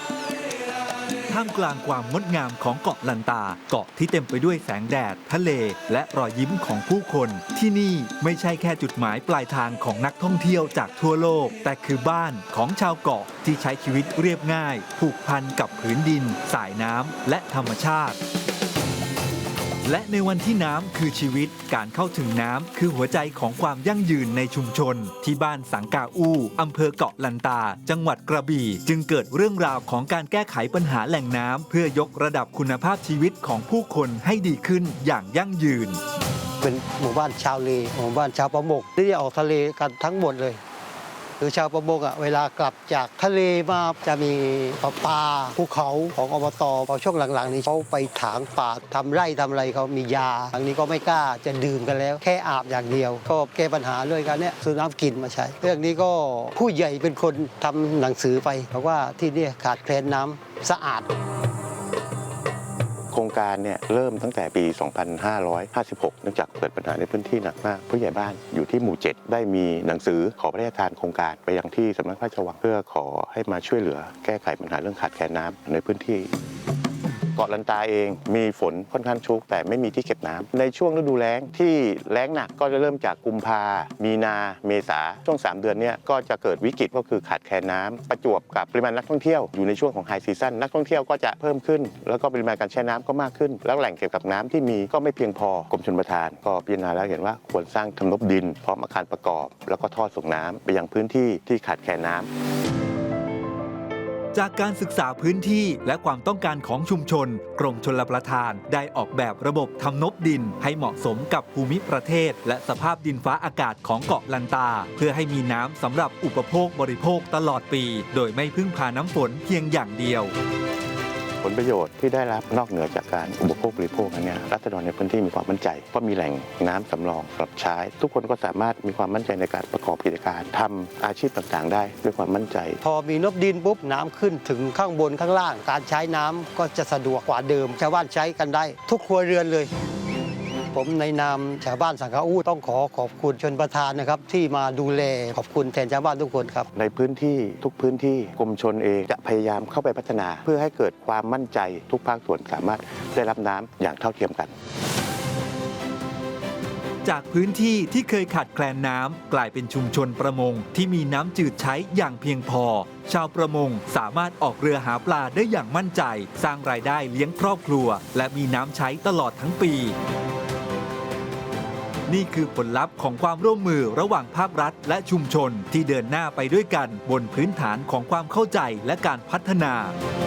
ท่ามกลางความงดงามของเกาะลันตา เกาะที่เต็มไปด้วยแสงแดด ทะเล และรอยยิ้มของผู้คน ที่นี่ไม่ใช่แค่จุดหมายปลายทางของนักท่องเที่ยวจากทั่วโลก แต่คือบ้านของชาวเกาะที่ใช้ชีวิตเรียบง่าย ผูกพันกับผืนดิน สายน้ำและธรรมชาติ และในวันที่น้ำคือชีวิต การเข้าถึงน้ำคือหัวใจของความยั่งยืนในชุมชน ที่บ้านสังกาอู้อำเภอเกาะลันตา จังหวัดกระบี่ จึงเกิดเรื่องราวของการแก้ไขปัญหาแหล่งน้ำเพื่อยกระดับคุณภาพชีวิตของผู้คนให้ดีขึ้นอย่างยั่งยืน เป็นหมู่บ้านชาวเลหมู่บ้านชาวประมงที่จะออกทะเลกันทั้งหมดเลย รือชาวประมงอะเวลากลับจากทะเลมาจะมีปลาปลาภูเขาของอบตพอช่วงหลังๆ นี้เขาไปถางป่าทำไร่ทำอะไรเขามียาทางนี้ก็ไม่กล้าจะดื่มกันแล้ว แค่อาบอย่างเดียว ก็แก้ปัญหาเรื่องการเนี้ยซื้อน้ำกินมาใช้ เรื่องนี้ก็ผู้ใหญ่เป็นคนทำหนังสือไปเพราะว่าที่นี่ขาดแคลนน้ำสะอาด โครงการเนี่ยเริ่มตั้งแต่ปี 2556 เนื่องจากเกิดปัญหาในพื้นที่หนักมาก ผู้ใหญ่บ้านอยู่ที่หมู่ 7 ได้มีหนังสือขอพระราชทานโครงการไปยังที่สำนักพระราชวังเพื่อขอให้มาช่วยเหลือแก้ไขปัญหาเรื่องขาดแคลนน้ำในพื้นที่าะลันตาเอง มีฝนค่อนข้างชุก แต่ไม่มีที่เก็บน้ำในช่วงฤดูแล้งที่แล้งหนักก็จะเริ่มจากกุมภา มีนา เมษาช่วง 3 เดือนเนี้ยก็จะเกิดวิกฤตก็คือขาดแคลนน้ำประจวบกับปริมาณนักท่องเที่ยวอยู่ในช่วงของไฮซีซั่นนักท่องเที่ยวก็จะเพิ่มขึ้น แล้วก็ปริมาณการใช้น้ำก็มากขึ้น แล้วแหล่งเก็บกับน้ำที่มีก็ไม่เพียงพอกรมชลประทาน ก็พิจารณาแล้วเห็นว่าควรสร้างทำนบดินพร้อมอาคารประกอบ แล้วก็ท่อส่งน้ำไปยังพื้นที่ที่ขาดแคลนน้ำ จากการศึกษาพื้นที่และความต้องการของชุมชน กรมชลประทานได้ออกแบบระบบทำนบดิน ให้เหมาะสมกับภูมิประเทศ และสภาพดินฟ้าอากาศของเกาะลันตา เพื่อให้มีน้ำสำหรับอุปโภคบริโภคตลอดปี โดยไม่พึ่งพาน้ำฝนเพียงอย่างเดียว ผลประโยชน์ที่ได้รับนอกเหนือจากการอุปโภคบริโภคอันเนี้ยรัฐดรในพื้นที่มีความมั่นใจเพรามีแหล่งน้ำสำรองปรับใช้ ทุกคนก็สามารถมีความมั่นใจในการประกอบกิจการทำอาชีพต่างๆ ได้ด้วยความมั่นใจ พอมีนบดินปุ๊บน้ำขึ้นถึงข้างบนข้างล่าง การใช้น้ำก็จะสะดวกกว่าเดิมชาวบ้านใช้กันได้ ทุกครัวเรือนเลย ผมในนามชาวบ้านสังฆอู้ต้องขอขอบคุณชนประธานนะครับ ที่มาดูแลขอบคุณแทนชาวบ้านทุกคนครับ ในพื้นที่ทุกพื้นที่กรมชนเองจะพยายามเข้าไปพัฒนา เพื่อให้เกิดความมั่นใจทุกภาคส่วนสามารถได้รับน้ำอย่างเท่าเทียมกัน จากพื้นที่ที่เคยขาดแคลนน้ำกลายเป็นชุมชนประมงที่มีน้ำจืดใช้อย่างเพียงพอ ชาวประมงสามารถออกเรือหาปลาได้อย่างมั่นใจ สร้างรายได้เลี้ยงครอบครัว และมีน้ำใช้ตลอดทั้งปี นี่คือผลลัพธ์ของความร่วมมือระหว่างภาครัฐ และชุมชนที่เดินหน้าไปด้วยกันบนพื้นฐานของความเข้าใจและการพัฒนา